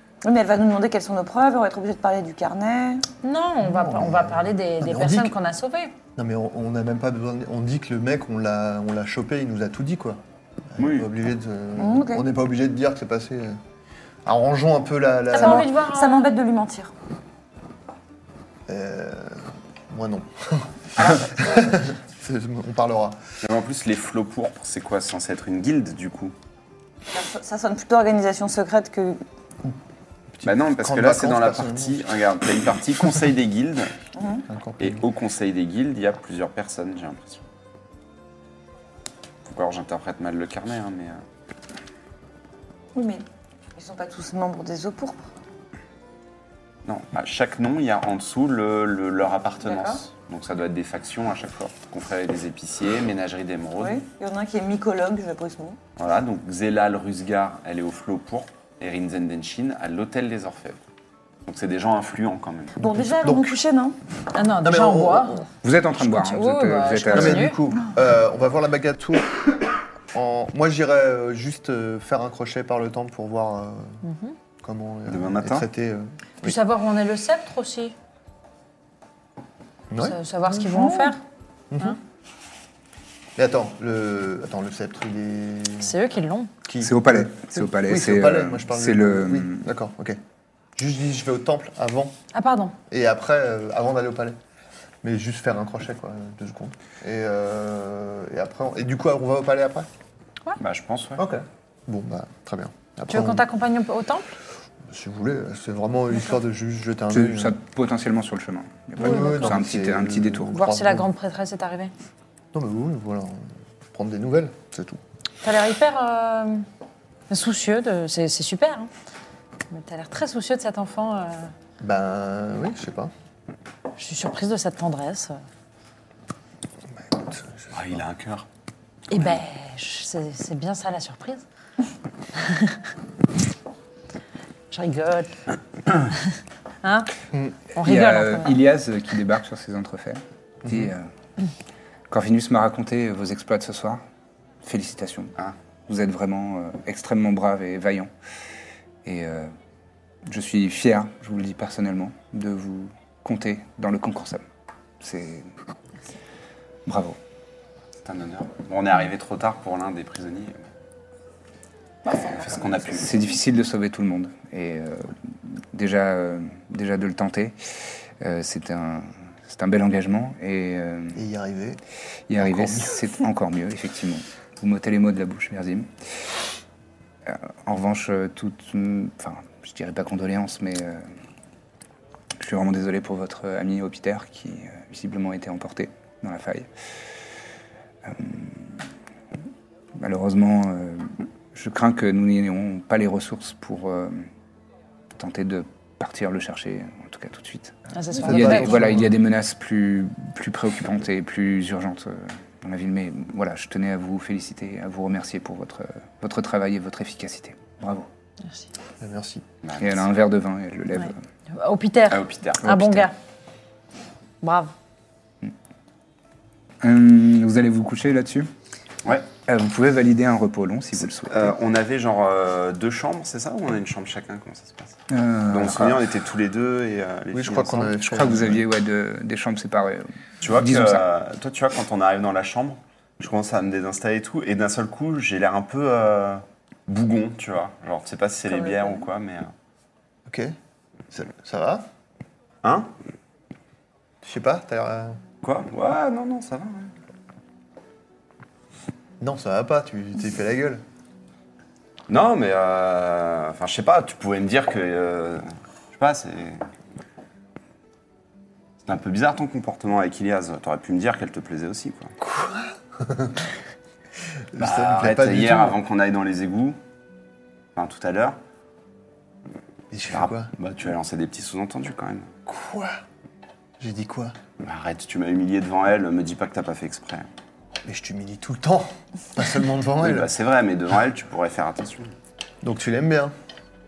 Oui, mais elle va nous demander quelles sont nos preuves, on va être obligé de parler du carnet. Non, on va, on va parler des, des on personnes dit que- qu'on a sauvées. Non, mais on on n'a même pas besoin. de- On dit que le mec, on l'a on l'a chopé, il nous a tout dit, quoi. On Oui. est pas obligé de- Ah ok. On n'est pas obligé de dire que c'est passé. euh, Arrangeons un peu la. la- T'as pas envie de voir Ça un- m'embête de lui mentir. Moi, non. C'est- on parlera. Mais En plus, les flots pourpres, c'est quoi C'est censé être une guilde, du coup Ça, ça sonne plutôt organisation secrète que. Bah non, parce camp que de là, c'est vacances, dans la personne. partie... Regarde, t'as une partie conseil des guildes, D'accord. et au conseil des guildes, il y a plusieurs personnes, j'ai l'impression. Faut Encore, j'interprète mal le carnet, hein, mais... euh, Oui, mais ils sont pas tous membres des eaux pourpres. Non, à chaque nom, il y a en dessous le- le- leur appartenance. Donc ça doit être des factions à chaque fois. Confrérie des épiciers, ménagerie d'émeraude. Oui. Il y en a un qui est mycologue, j'ai appris ce mot. Voilà, donc Zelal Rusgar, elle est au flot pourpre, et Rinzen Denshin à l'hôtel des Orfèvres. Donc c'est des gens influents quand même. Bon, déjà, avant de coucher, non Ah non, mais déjà on- on boit. Vous êtes en train de boire. hein, continue. vous êtes, Ouais, euh, bah, vous je êtes à- Non, mais continue. du coup, euh, on va voir la Bagatour. En... Moi, j'irais euh, juste euh, faire un crochet par le temps pour voir euh, Mhm. comment euh, Demain matin est traité. euh, Puis savoir où en est le sceptre aussi. Ouais. Sa- Savoir ce qu'ils vont en faire. Mais attends, le, attends, le sceptre, il est. C'est eux qui l'ont. qui- C'est au palais. C'est au palais. Oui, c'est au euh, palais. Moi, je parle. C'est le. Oui, d'accord, ok. Juste, je dis, je vais au temple avant Ah pardon. et après, euh, avant d'aller au palais. Mais juste faire un crochet, quoi, deux secondes. Et, euh, et après, on- et du coup, on va au palais après Bah je pense, ouais. Ok. Bon, bah, très bien. Après, Tu veux qu'on on- t'accompagne au au temple Si vous voulez, c'est vraiment une histoire de juste jeter un C'est- œil. hein. ça potentiellement sur le chemin. Il y a pas Oui, de- oui, c'est non, un petit, c'est- un petit détour. Bon. Voir si la Pardon. grande prêtresse est arrivée. Non, mais oui, voilà. on- Prendre des nouvelles, c'est tout. T'as l'air hyper euh, soucieux de. C'est c'est super. hein. Mais t'as l'air très soucieux de cet enfant. euh, Ben oui, je sais pas. Je suis surprise de cette tendresse. Ah, il a un cœur. Eh ben, je- c'est c'est bien ça la surprise. je rigole. Hein On Il y rigole. Mhm. a entre euh, nous. Ilias euh, qui débarque sur ses entrefaits. Il dit euh, Corvinus m'a raconté euh, vos exploits de ce soir. Félicitations. Ah. Vous êtes vraiment euh, extrêmement brave et vaillant. Et euh, je suis fier, je vous le dis personnellement, de vous compter dans le concours Sam. C'est. Bravo. C'est un honneur. Bon, on est arrivé trop tard pour l'un des prisonniers. on a fait ce qu'on a pu. C'est difficile de sauver tout le monde. Et euh, déjà, euh, déjà de le tenter, euh, c'est un, c'est un bel engagement. Et euh, Et y arriver. y arriver, c'est encore mieux, effectivement. Vous m'ôtez les mots de la bouche, Merzim. Euh, en revanche, euh, toute. une- Enfin, je dirais pas condoléances, mais. euh, je suis vraiment désolé pour votre euh, ami Hopiter qui, euh, visiblement, a été emporté dans la faille. Euh, malheureusement, euh, je crains que nous n'ayons pas les ressources pour euh, tenter de partir le chercher, en tout cas tout de suite. Ah, c'est sur Il y, le a bec. des, voilà, il y a des menaces plus, plus préoccupantes et plus urgentes euh, dans la ville, mais voilà, je tenais à vous féliciter, à vous remercier pour votre, euh, votre travail et votre efficacité. Bravo. Merci. Ben, merci. Bah, Et elle a un verre de vin et elle le lève. Ouais. Au Peter, Ah, au Peter. un bon Peter. gars. Brave. Hum, vous allez vous coucher là-dessus Ouais. Euh, Vous pouvez valider un repos long si vous le souhaitez. Euh, on avait genre euh, deux chambres, c'est ça Ou on a une chambre chacun Comment ça se passe Euh, Dans mon souvenir, on était tous les deux et euh, les Oui, je filles crois qu'on ensemble. avait je crois que vous aviez ouais, de- des chambres séparées. Tu vois, que, Disons ça. euh, toi, tu vois, quand on arrive dans la chambre, je commence à me désinstaller et tout, et d'un seul coup, j'ai l'air un peu. euh, bougon, tu vois. Genre, je sais pas si c'est les Comme le bières thème. ou quoi, mais. euh, Ok. Ça, ça va Hein Je sais pas, t'as l'air. euh, Quoi Ouais, non, non, ça va. ouais. Non, ça va pas, tu t'es fait la gueule. Non, mais. euh, Enfin, je sais pas, tu pouvais me dire que. euh, Je sais pas, c'est. C'est un peu bizarre ton comportement avec Ilias. T'aurais pu me dire qu'elle te plaisait aussi, quoi. Ah, ça me plaît Bah, Arrête, pas du hier, tout. avant qu'on aille dans les égouts, enfin tout à l'heure, Mais j'ai tu fait as- quoi bah, tu as lancé des petits sous-entendus quand même. Quoi J'ai dit quoi Bah, Arrête, tu m'as humilié devant elle, me dis pas que t'as pas fait exprès. Mais je t'humilie tout le temps, pas seulement devant Oui, elle. bah, c'est vrai, mais devant elle, tu pourrais faire attention. Donc tu l'aimes bien